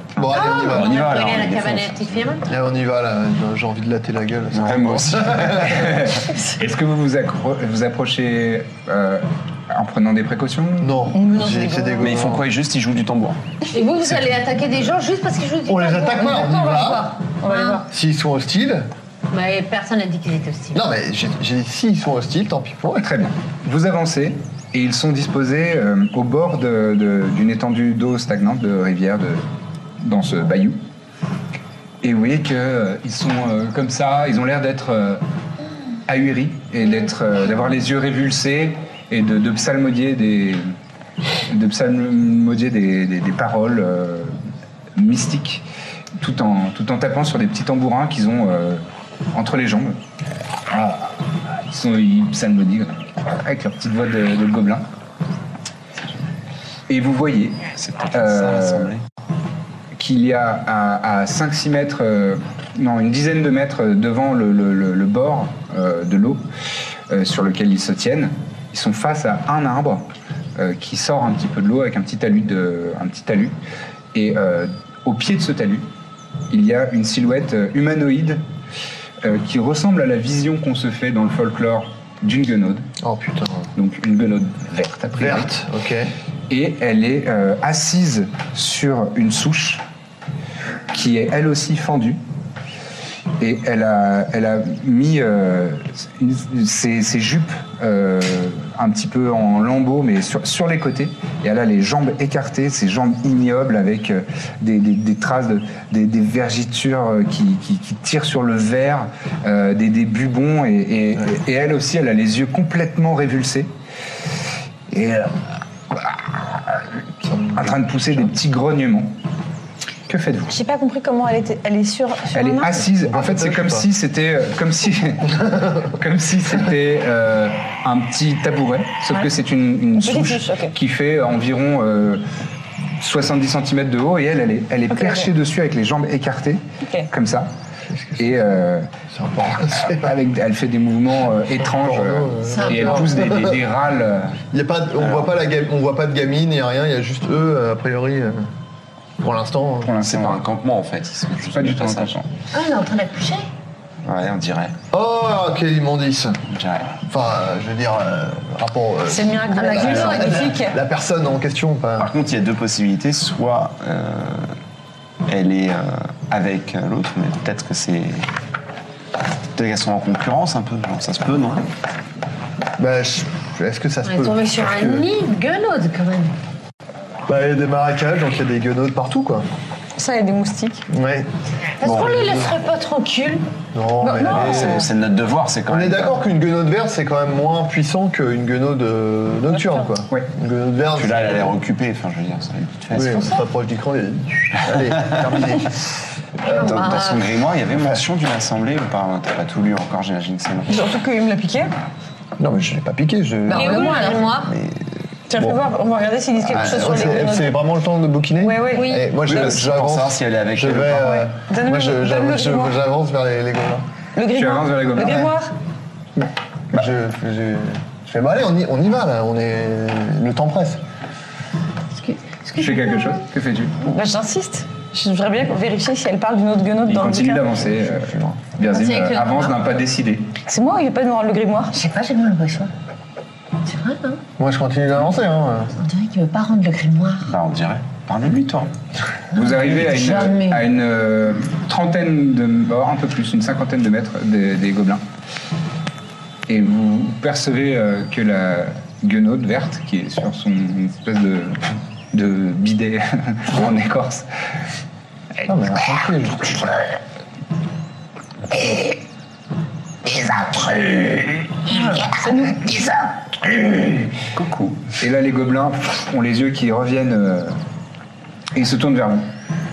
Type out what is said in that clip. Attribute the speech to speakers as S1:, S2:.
S1: Bon, allez, on y va.
S2: Ah, on y va là.
S3: Regarde
S2: on
S3: la
S2: défonce.
S3: cabanette, il fait mal.
S1: Allez, on y va là. J'ai envie de latter la gueule.
S2: Ouais, moi aussi.
S4: Est-ce que vous vous, accro- vous approchez euh, en prenant des précautions
S1: Non,
S5: Non,
S1: j'ai-
S5: c'est
S1: c'est dégueu.
S2: Mais ils font quoi Juste, ils jouent du tambour.
S3: Et vous, vous allez attaquer des gens juste parce qu'ils jouent du
S1: On les
S3: tambour.
S1: attaque pas, on y
S3: D'accord,
S1: va.
S5: On
S3: Hein
S5: va aller voir.
S1: S'ils sont hostiles.
S3: Mais personne n'a dit qu'ils étaient hostiles.
S1: Non, mais j'ai j'ai dit s'ils sont hostiles, tant pis pour eux.
S4: Ah, Très bien. Vous avancez et ils sont disposés euh, au bord de- de- d'une étendue d'eau stagnante, de rivière, de, dans ce bayou. Et vous voyez qu'ils sont euh, comme ça, ils ont l'air d'être euh, ahuris et d'être, euh, d'avoir les yeux révulsés et de, de psalmodier des, de psalmodier des, des- des paroles euh, mystiques, tout en, tout en tapant sur des petits tambourins qu'ils ont euh, entre les jambes. Ah, ils sont ils psalmodient euh, avec leur petite voix de, de gobelin. Et vous voyez
S2: C'est peut-être
S4: Euh,
S2: ça assemblé.
S4: qu'il y a à, à 5-6 mètres, euh, non, une dizaine de mètres devant le, le- le- le bord euh, de l'eau euh, sur lequel ils se tiennent, ils sont face à un arbre euh, qui sort un petit peu de l'eau avec un petit talus. De, un petit talus. Et euh, au pied de ce talus, il y a une silhouette euh, humanoïde euh, qui ressemble à la vision qu'on se fait dans le folklore d'une guenaude,
S1: Oh putain.
S4: donc une guenaude verte à priori
S1: Verte, ok.
S4: et elle est euh, assise sur une souche qui est elle aussi fendue. Et elle a, elle a mis euh, une- ses, ses jupes euh, un petit peu en lambeaux, mais sur, sur les côtés. Et elle a les jambes écartées, ses jambes ignobles avec euh, des, des- des traces, de, des, des vergitures euh, qui, qui- qui tirent sur le verre, euh, des, des bubons. Et, et- et elle aussi, elle a les yeux complètement révulsés. Et euh, en train de pousser des petits grognements. Que faites-vous
S5: J'ai pas compris comment elle était. Elle est sur. sur
S4: Elle
S5: un
S4: est
S3: Ah,
S5: arbre
S4: assise. En fait,
S1: peut-être,
S4: c'est
S1: je
S4: comme
S1: sais pas.
S4: si c'était euh, comme si comme si c'était euh, un petit tabouret, sauf
S5: Ouais.
S4: que c'est une, une
S5: petite
S4: souche
S5: souche, ok.
S4: qui fait environ euh, 70 cm de haut et elle, elle est, elle est
S5: Ok,
S4: perchée dessus avec les jambes écartées,
S5: Ok.
S4: comme ça. Et euh,
S1: C'est un porno, c'est-
S4: avec, elle fait des mouvements euh, étranges
S1: porno,
S4: euh,
S1: euh,
S3: C'est un
S4: et elle
S3: porno.
S4: pousse des, des- des râles. euh,
S1: Il Y a pas, on, voit pas la, ga- on voit pas de gamine, il a rien, il y a juste eux, euh, a priori, euh, pour l'instant. hein.
S4: pour
S2: C'est
S4: l'instant.
S2: pas un campement en fait, ils sont juste
S4: pas du
S2: de
S4: tout un
S2: passage.
S3: Ah, il est en train d'appuyer.
S2: Ouais, on dirait.
S1: Oh, quelle immondice
S2: On dirait.
S1: Enfin, euh, je veux dire, euh, rapport. euh,
S5: C'est le miracle de
S3: Ah,
S5: la
S3: la
S5: vie,
S3: gueule,
S5: c'est magnifique.
S1: la personne en question, pas.
S2: Par contre, il y a deux possibilités. Soit euh, elle est euh, avec euh, l'autre, mais peut-être que c'est. Peut-être qu'elles sont en concurrence un peu. Genre, ça se peut, non
S1: Bah, je- est-ce que ça se
S3: On est
S1: peut
S3: tombé sur un nid de guenaude quand même.
S1: Bah, il y a des marécages, donc il y a des guenaudes partout, quoi.
S5: Ça, il y a des moustiques.
S1: Ouais.
S3: Est-ce qu'on les laisserait pas tranquilles
S1: Non, mais allez,
S2: C'est c'est notre devoir, c'est quand
S1: On
S2: même.
S1: est d'accord qu'une guenaude verte, c'est quand même moins puissant qu'une guenaude euh, nocturne, quoi.
S4: Ouais.
S1: Une guenaude verte.
S2: Puis là, elle a l'air occupée. Enfin, je veux dire, ça a une petite
S1: Oui,
S2: face.
S1: on s'approche du cran et... Allez, terminé.
S2: Dans, dans
S3: bah,
S2: son grimoire, il y avait mention d'une assemblée ou pas T'as pas tout lu encore, j'imagine, c'est non.
S5: Surtout qu'il me l'a piqué.
S1: Non, mais je l'ai pas piqué, je... Ah
S3: Il est où
S5: moi,
S3: le grimoire
S5: Tiens, fais voir, on va regarder s'ils disent quelque
S1: Ah,
S5: chose sur
S1: ouais,
S5: les
S1: c'est- c'est
S5: guenaudes.
S1: vraiment le temps de bouquiner
S5: Ouais, ouais.
S3: Oui.
S1: Et moi,
S2: Oui,
S1: je-
S2: parce que pour savoir
S1: j'avance.
S2: si elle est avec
S1: je
S2: elle ou
S1: vais,
S2: pas.
S1: euh,
S5: Donne-le,
S1: moi, je-
S5: donne-le,
S1: j'avance
S5: dis-moi.
S1: je- j'avance vers les, les gobelins.
S5: Le grimoire.
S4: avances vers les
S5: Le
S4: gobelins.
S5: grimoire.
S1: Je, je- je fais, bah allez, on y, on y va, là, on est... Le temps presse.
S4: Tu fais quelque chose Que fais-tu
S5: Bah, J'insiste. Je voudrais bien vérifier si elle parle d'une autre guenote
S4: Il
S5: dans le
S4: continue
S5: bouquin.
S4: d'avancer. euh, Birzim
S3: Vas-y, avec
S4: euh,
S3: le
S4: avance
S3: grimoire.
S4: d'un pas décidé.
S5: C'est moi ou il n'y a pas de noir le grimoire
S6: Je sais pas, j'ai bien l'impression.
S3: C'est vrai, hein
S1: Moi, je continue d'avancer, hein.
S3: On dirait qu'il veut pas rendre le grimoire.
S2: Bah, on dirait. Parle-lui, toi.
S4: Vous arrivez à une,
S3: Jamais.
S4: à une, euh, trentaine de, bah, un peu plus, une cinquantaine de mètres des, des gobelins. Et vous percevez euh, que la guenaude verte, qui est sur son espèce de, de bidet en écorce,
S1: Non, mais tranquille.
S6: Des intrus Des intrus
S2: Coucou.
S4: et là les gobelins ont les yeux qui reviennent euh, et ils se tournent vers vous.